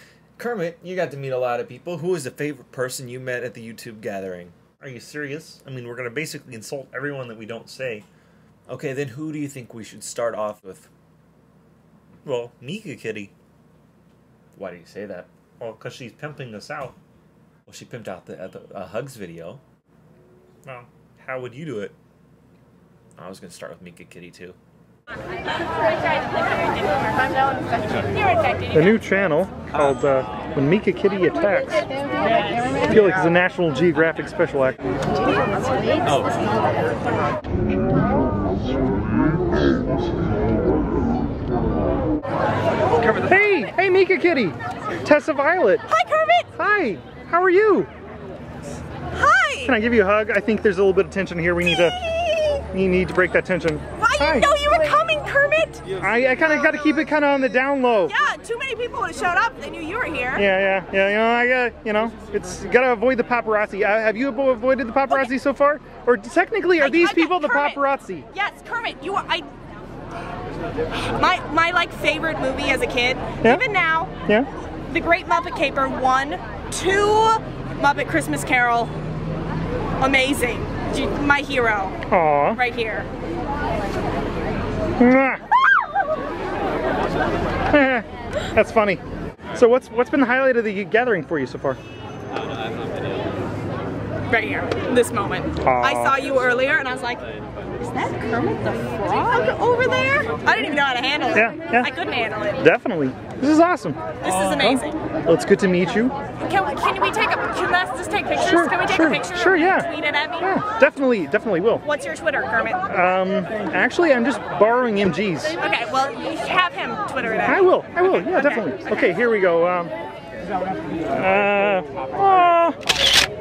Kermit, you got to meet a lot of people. Who is the favorite person you met at the YouTube gathering? Are you serious? I mean, we're going to basically insult everyone that we don't say. Okay, then who do you think we should start off with? Well, Meekakitty. Why do you say that? Well, because she's pimping us out. Well, she pimped out the, the uh, Hugs video. Well, how would you do it? I was gonna start with Meekakitty too. The new channel called uh, When Meekakitty Attacks. I feel like it's a National Geographic special act. Oh. Hey! Hey Meekakitty! Tessa Violet! Hi, Kermit! Hi! How are you? Hi! Can I give you a hug? I think there's a little bit of tension here. We need to we need to break that tension. I Hi. didn't know you were coming, Kermit! I, I kind of got to keep it kind of on the down low. Yeah, too many people would have showed up they knew you were here. Yeah, yeah, yeah. You know, I got, you know, it's gotta avoid the paparazzi. Uh, have you avoided the paparazzi Okay. so far, or technically, are I- these I got people the Kermit. paparazzi? Yes, Kermit, you are. I. My my like favorite movie as a kid, Yeah? even now, Yeah. The Great Muppet Caper one, two, Muppet Christmas Carol, amazing. My hero, Aw. right here. That's funny. So what's what's been the highlight of the gathering for you so far? Right here, this moment. Aw. I saw you earlier and I was like, is that Kermit the Frog over there? I didn't even know how to handle it. Yeah, yeah. I couldn't handle it. Definitely. This is awesome. This is amazing. Well, it's good to meet you. Can, we- can we take a, can let's just take pictures? Sure, can we take sure, a picture? sure, and yeah. Tweet it at me? Yeah, definitely, definitely will. What's your Twitter, Kermit? Um, actually, I'm just borrowing MG's. Okay, well, you have him Twitter it at me. I will, I will, yeah, Okay, definitely. okay. Okay, here we go. Um, uh, aw.